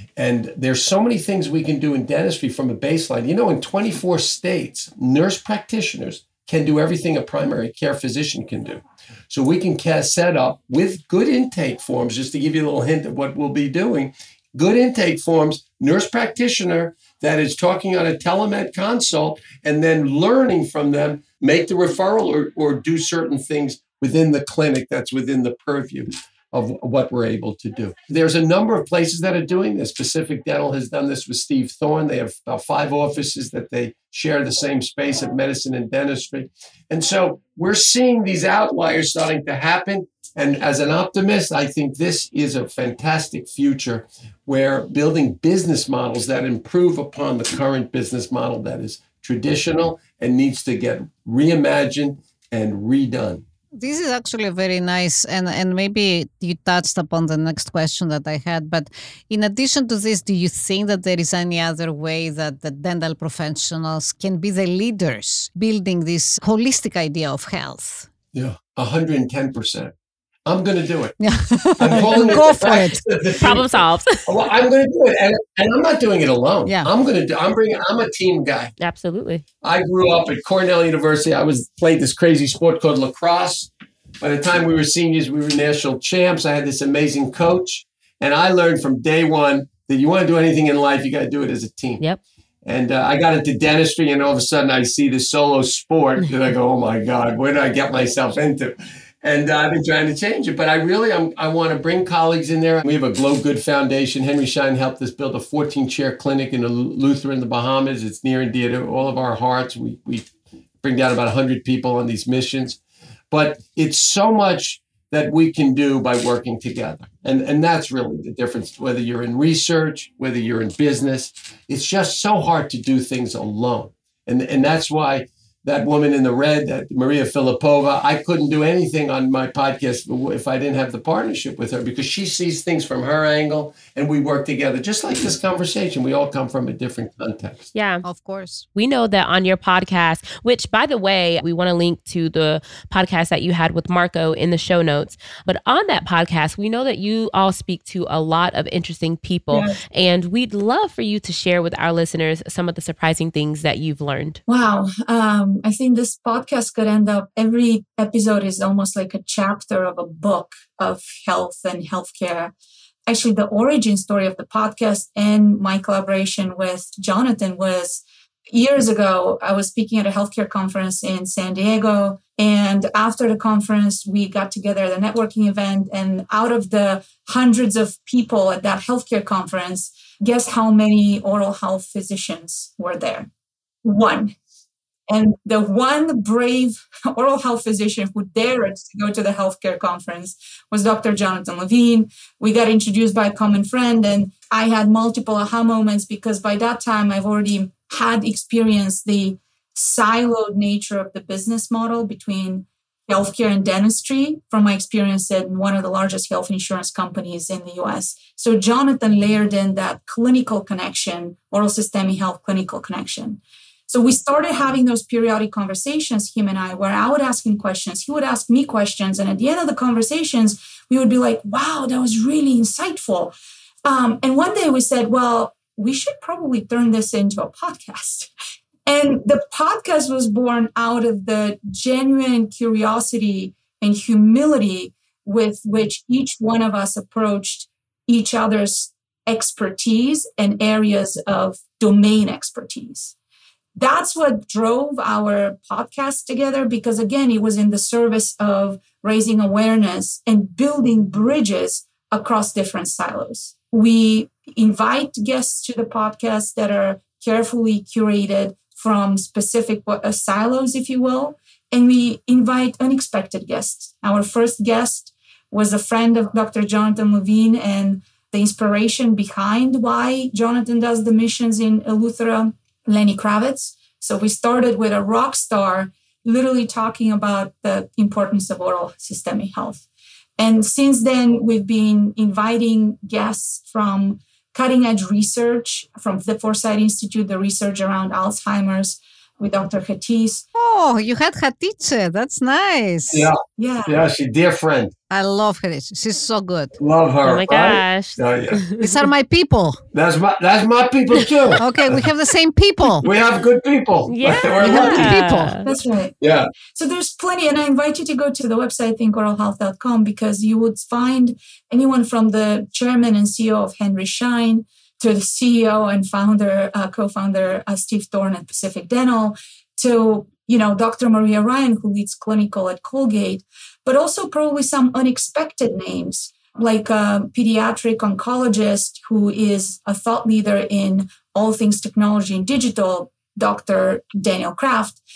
And there's so many things we can do in dentistry from a baseline. You know, in 24 states, nurse practitioners can do everything a primary care physician can do. So we can set up with good intake forms, just to give you a little hint of what we'll be doing. Good intake forms, nurse practitioner that is talking on a telemed consult and then learning from them, make the referral or, or do certain things within the clinic that's within the purview of what we're able to do. There's a number of places that are doing this. Pacific Dental has done this with Steve Thorne. They have about five offices that they share the same space of medicine and dentistry. And so we're seeing these outliers starting to happen. And as an optimist, I think this is a fantastic future where building business models that improve upon the current business model that is traditional and needs to get reimagined and redone. This is actually very nice, and and maybe you touched upon the next question that I had. But in addition to this, do you think that there is any other way that the dental professionals can be the leaders building this holistic idea of health? Yeah, hundred and ten percent. I'm going to do it. Yeah, go for it. Problem solved. well, I'm going to do it, and, and I'm not doing it alone. Yeah, I'm going to do. I'm bringing. I'm a team guy. Absolutely. I grew up at Cornell University. I was played this crazy sport called lacrosse. By the time we were seniors, we were national champs. I had this amazing coach, and I learned from day one that you want to do anything in life, you got to do it as a team. Yep. And uh, I got into dentistry, and all of a sudden, I see this solo sport, and I go, "Oh my God, where did I get myself into?" And I've been trying to change it. But I really, I'm, i want to bring colleagues in there. We have a Glo Good Foundation. Henry Schein helped us build a 14 chair clinic in Eleuthera in the Bahamas. It's near and dear to all of our hearts. We, we bring down about 100 people on these missions. But it's so much that we can do by working together. And, and that's really the difference, whether you're in research, whether you're in business. It's just so hard to do things alone. And, and that's why that woman in the red, that Mariya Filipova. I couldn't do anything on my podcast if I didn't have the partnership with her because she sees things from her angle and we work together. Just like this conversation, we all come from a different context. Yeah. Of course. We know that on your podcast, which by the way, we want to link to the podcast that you had with Marko in the show notes. But on that podcast, we know that you all speak to a lot of interesting people. Yes. And we'd love for you to share with our listeners some of the surprising things that you've learned. Wow. Um, I think this podcast could end up every episode is almost like a chapter of a book of health and healthcare. Actually, the origin story of the podcast and my collaboration with Jonathan was years ago. I was speaking at a healthcare conference in San Diego. And after the conference, we got together at a networking event. And out of the hundreds of people at that healthcare conference, guess how many oral health physicians were there? One. And the one brave oral health physician who dared to go to the healthcare conference was Dr. Jonathan Levine. We got introduced by a common friend, and I had multiple aha moments because by that time I've already had experienced the siloed nature of the business model between healthcare and dentistry from my experience at one of the largest health insurance companies in the US. So Jonathan layered in that clinical connection, oral systemic health clinical connection. So we started having those periodic conversations, him and I, where I would ask him questions, he would ask me questions. And at the end of the conversations, we would be like, wow, that was really insightful. Um, and one day we said, well, we should probably turn this into a podcast. And the podcast was born out of the genuine curiosity and humility with which each one of us approached each other's expertise and areas of domain expertise that's what drove our podcast together because again it was in the service of raising awareness and building bridges across different silos. We invite guests to the podcast that are carefully curated from specific uh, silos if you will and we invite unexpected guests. Our first guest was a friend of dr jonathan levine and the inspiration behind why jonathan does the missions in eleuthera Lenny Kravitz. So we started with a rock star, literally talking about the importance of oral systemic health. And since then, we've been inviting guests from cutting edge research from the Forsyth Institute, the research around Alzheimer's, with Dr. Hatice. Oh, you had Hatice. That's nice. Yeah, Yeah. yeah, she's a dear friend. I love her. She's so good. Love her. Oh my right? gosh. Oh, yeah. These are my people. That's my that's my people too. Okay, we have the same people. We have good people. Yeah. We're We have good people. That's right. Yeah. So there's plenty, and I invite you to go to the website thinkoralhealth.com because you would find anyone from the chairman and CEO of Henry Schein to the CEO and founder, uh, co-founder uh, Steve Thorne at Pacific Dental, to you know Dr. Maria Ryan who leads clinical at Colgate, but also probably some unexpected names like a pediatric oncologist who is a thought leader in all things technology and digital, Dr. Daniel Kraft